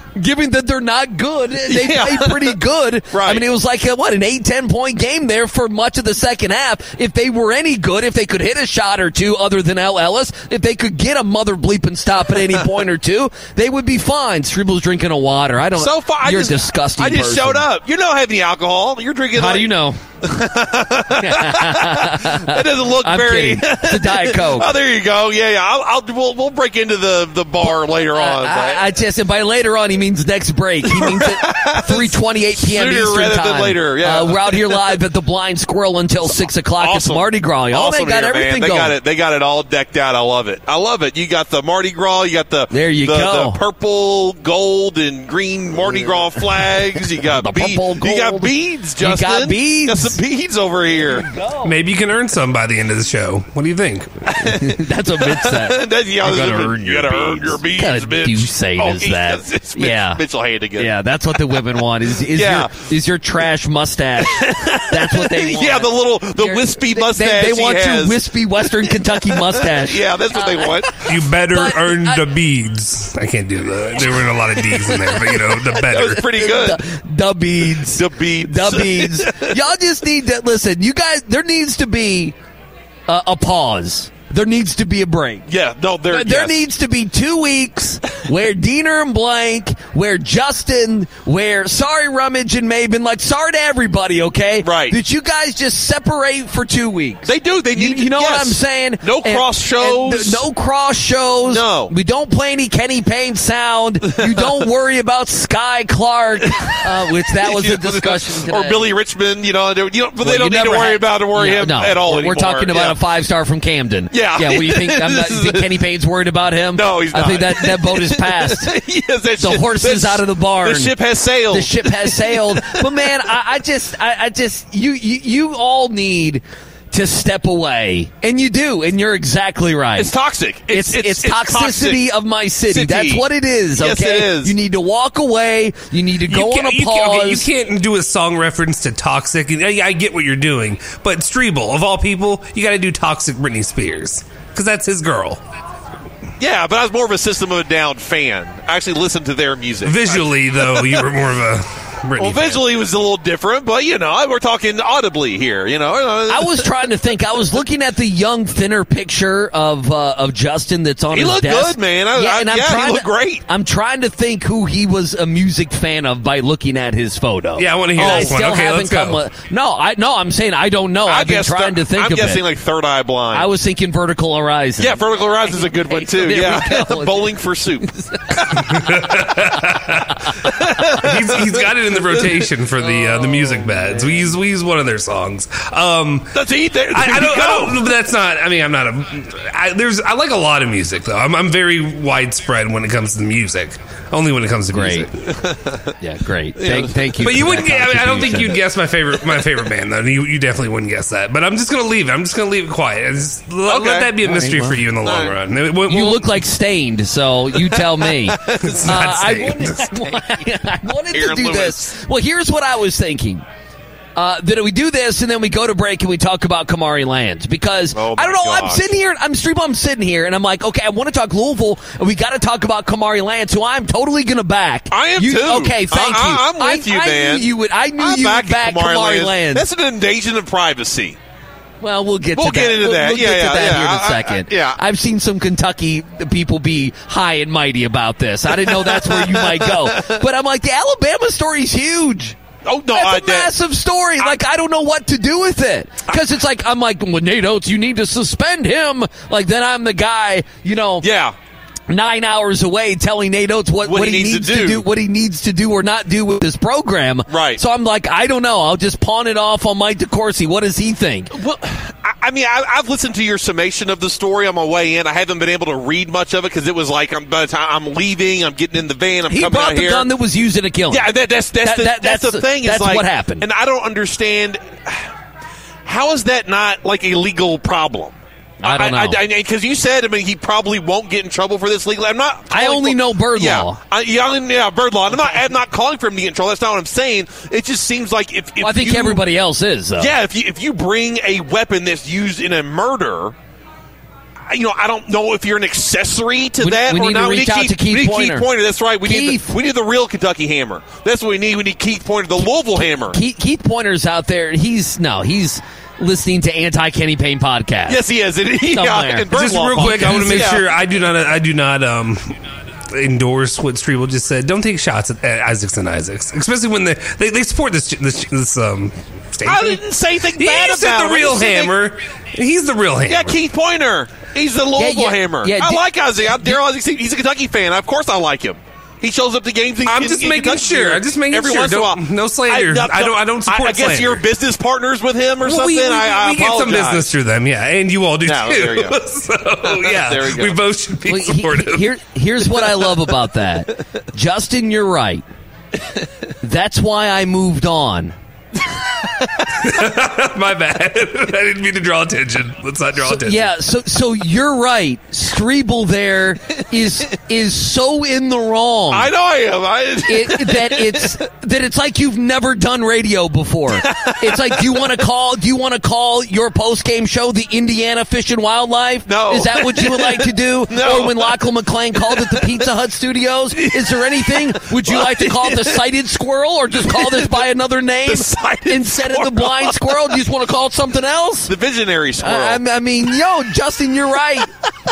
Given that they're not good, they Yeah. played pretty good. Right. I mean, it was like, a, what, an 8 10 point game there for much of the second half. If they were any good, if they could hit a shot or two other than L. Ellis, if they could get a mother bleeping stop at any point or two, they would be fine. Scribble's drinking a water. I don't So far, I You're just, a disgusting. I just person. showed up. You're not having any alcohol. You're drinking. How like, do you know? That doesn't look I'm very. kidding. It's a Diet Coke. oh, there you go. Yeah, yeah. I'll, I'll we'll, we'll break into the, the bar later on. I, I just and by later on he means next break. He means at three twenty eight p.m. Sooner Eastern rather than time. later, yeah. uh, we're out here live at the Blind Squirrel until six o'clock. It's Awesome. Mardi Gras. y'all. Awesome they got here, man. everything They going. got it. They got it all decked out. I love it. I love it. You got the Mardi Gras. You got the There you the, go. the purple, gold, and green Mardi Gras flags. You got The beads. purple, You got gold. beads, You got Justin. beads. Got some beads over here. Maybe you can earn some by the end of the show. What do you think? That's a bit set. That- you You gotta gotta earn your earn your beads, Kinda bitch. douche-ing Oh, is he- that. it's- it's Mitch- Yeah. Mitchell Hannigan. Yeah, that's what the women want. Is is Yeah. your is your trash mustache? That's what they want. Yeah, the little the Your- wispy they- mustache. They, he want your has. wispy Western Kentucky mustache. Yeah, that's what they want. You better But earn I- the beads. I can't do that. There weren't a lot of D's in there, but you know, the That was better. pretty good. The beads. The beads. The beads. Y'all just need to listen. You guys, there needs to be a, a pause. There needs to be a break. Yeah, no, there. There yes. needs to be two weeks where Diener and Blank, where Justin, where sorry Rummage and Maven, like sorry to everybody, okay? Right. That you guys just separate for two weeks. They do. They need. You, you know what yes. I'm saying? No cross shows. th- no cross shows. No. We don't play any Kenny Payne sound. You don't worry about Sky Clark, uh, which that was a discussion or today. Billy Richmond, you know, they, you don't, Well, they you don't need to never worry had- about to worry Yeah, him no, at all We're, we're anymore. talking about a five star from Camden. Yeah. yeah. What do you think? I'm not, This you is think a- Kenny Payne's worried about him? No, he's I think not. that that boat is passed. Yes, that the ship- horse that is sh- out of the barn. the ship has sailed. The ship has sailed. but man, I, I just, I, I just, you, you, you all need. To step away, and you do, and you're exactly right. It's toxic. It's- It's it's, it's- it's toxicity toxic. of my city. City. That's what it is. Okay, Yes, it is. you need to walk away. You need to go can't- on a you can't- pause. okay, you can't do a song reference to toxic. I, I get what you're doing, but Strebel of all people, you got to do toxic Britney Spears because that's his girl. Yeah, but I was more of a System of a Down fan. I actually listened to their music. Visually, though, you were more of a Britney. well, fan. visually it was a little different, but you know, we're talking audibly here. You know, I was trying to think. I was looking at the young, thinner picture of uh, of Justin that's on He his looked desk. good, man. I- I- yeah, he trying looked to, great. I'm trying to think who he was a music fan of by looking at his photo. Yeah, I wanna hear And this I one. still Okay, haven't let's come go. with- no, I no. I'm saying I don't know. I I've been guess trying thir- to think I'm of guessing it. like Third Eye Blind. I was thinking Vertical Horizon. yeah, Vertical Rise is a good one too. There we yeah, go. Bowling for Soup. he's, he's got it in the rotation for the uh, the music beds. We use we use one of their songs. Um, That's it. There, I, I there you don't, go. I don't. That's not. I mean, I'm not a. I, there's. I like a lot of music though. I'm, I'm very widespread when it comes to music. Only when it comes to Great. music. yeah, great. Thank, thank you. But you for wouldn't. that Get, I, mean, I don't think contribution. you'd guess my favorite my favorite band though. You, you definitely wouldn't guess that. But I'm just gonna leave it. I'm just gonna leave it quiet. And Just let, Okay. let that be a All right, mystery well. for you in the long All right. run. It- we'll- You we'll- look like stained, so you tell me. It's not Uh, I stained. wanted, I wanted to Aaron do Lewis. this. Well, here's what I was thinking. Uh, that we do this and then we go to break and we talk about Kamari Lands because Oh, my I don't know. I'm gosh. sitting here. I'm stream. I'm sitting here and I'm like, okay, I want to talk Louisville and we got to talk about Kamari Lands, who I'm totally gonna back. I am You- too. Okay, thank I, I, you. I'm with I- you, I man. Knew you would. I knew I'm you would backing back Kamari, Lands. That's an invasion of privacy. Well, we'll get We'll to get that. into that. We'll, Yeah, get yeah, to that yeah. here in a I- I- second. yeah. I've seen some Kentucky people be high and mighty about this. I didn't know that's where you might go, but I'm like the Alabama story's huge. Oh no, I, That's a that- massive story. Like I don't know what to do with it because it's like I'm like well, Nate Oates, you need to suspend him. Like then I'm the guy, you know, Yeah, nine hours away telling Nate Oates what, what, he, needs, to, do. what he needs to do or not do with this program. Right. So I'm like, I don't know. I'll just pawn it off on Mike DeCourcy. What does he think? Well, I, I mean, I, I've listened to your summation of the story on my way in. I haven't been able to read much of it because it was like I'm by the time I'm leaving, I'm getting in the van, I'm He coming brought out the here. gun that was used in a killing. yeah, that, that's that's That- the, that- that's, that's the the- thing. is that's like- what happened. and I don't understand how is that not like a legal problem. I don't know. I because you said, I mean, he probably won't get in trouble for this legally. I'm not. I calling only for- know bird yeah, law. I, yeah, I only- yeah, bird law. And I'm not. I'm not calling for him to get in trouble. That's not what I'm saying. It just seems like if, if Well, I think you- everybody else is. Though. Yeah, if you if you bring a weapon that's used in a murder, I- you know, I don't know if you're an accessory to We- that we or need to not. reach out to we Keith need Pointer. Keith Pointer. That's right. We need Keith. the, we need the real Kentucky Hammer. That's what we need. We need Keith Pointer, the Louisville Hammer. Keith, Keith Pointer's out there. He's no, he's listening to anti Kenny Payne podcast. Yes, he is. And, he- Somewhere. and Bird just Law real quick, I want to make Yeah. sure I do not. I do not um, endorse what Strebel just said. Don't take shots at, at Isaacs and Isaacs, especially when they they, they support this this, this um. Station. I didn't say anything He's bad about the him. real I just said they- hammer. He's the real hammer. Yeah, Keith Pointer. He's the Louisville yeah, Hammer. yeah, I di- like Isaac. I dare Isaac. Seaton. He's a Kentucky fan. Of course, I like him. He shows up to games. in- I'm in- just in making Kentucky sure. here I'm just making every sure. Once in a Don't- while. no slander. I don't- I don't support I guess slander. you're business partners with him or Well, something. we, we, I, I we get some apologize. business through them, yeah, and you all do No, too. there you go. so yeah, There we go. both should be Well, he- supportive. here, here's what I love about that, Justin. You're right. That's why I moved on. My bad. I didn't mean to draw attention. Let's not draw attention. Yeah, so so you're right. Strebel there is is so in the wrong. I know I am. I, it, that it's that it's like you've never done radio before. It's like do you want to call? Do you want to call your post game show the Indiana Fish and Wildlife? No. is that what you would like to do? No. Or when Lachlan McLean called at the Pizza Hut Studios, is there anything? Would you like to call it the sighted squirrel, or just call this by another name The sighted instead of the squirrel. blind squirrel? Uh, Do you just want to call it something else? the visionary squirrel. I, I mean, yo, Justin, you're right.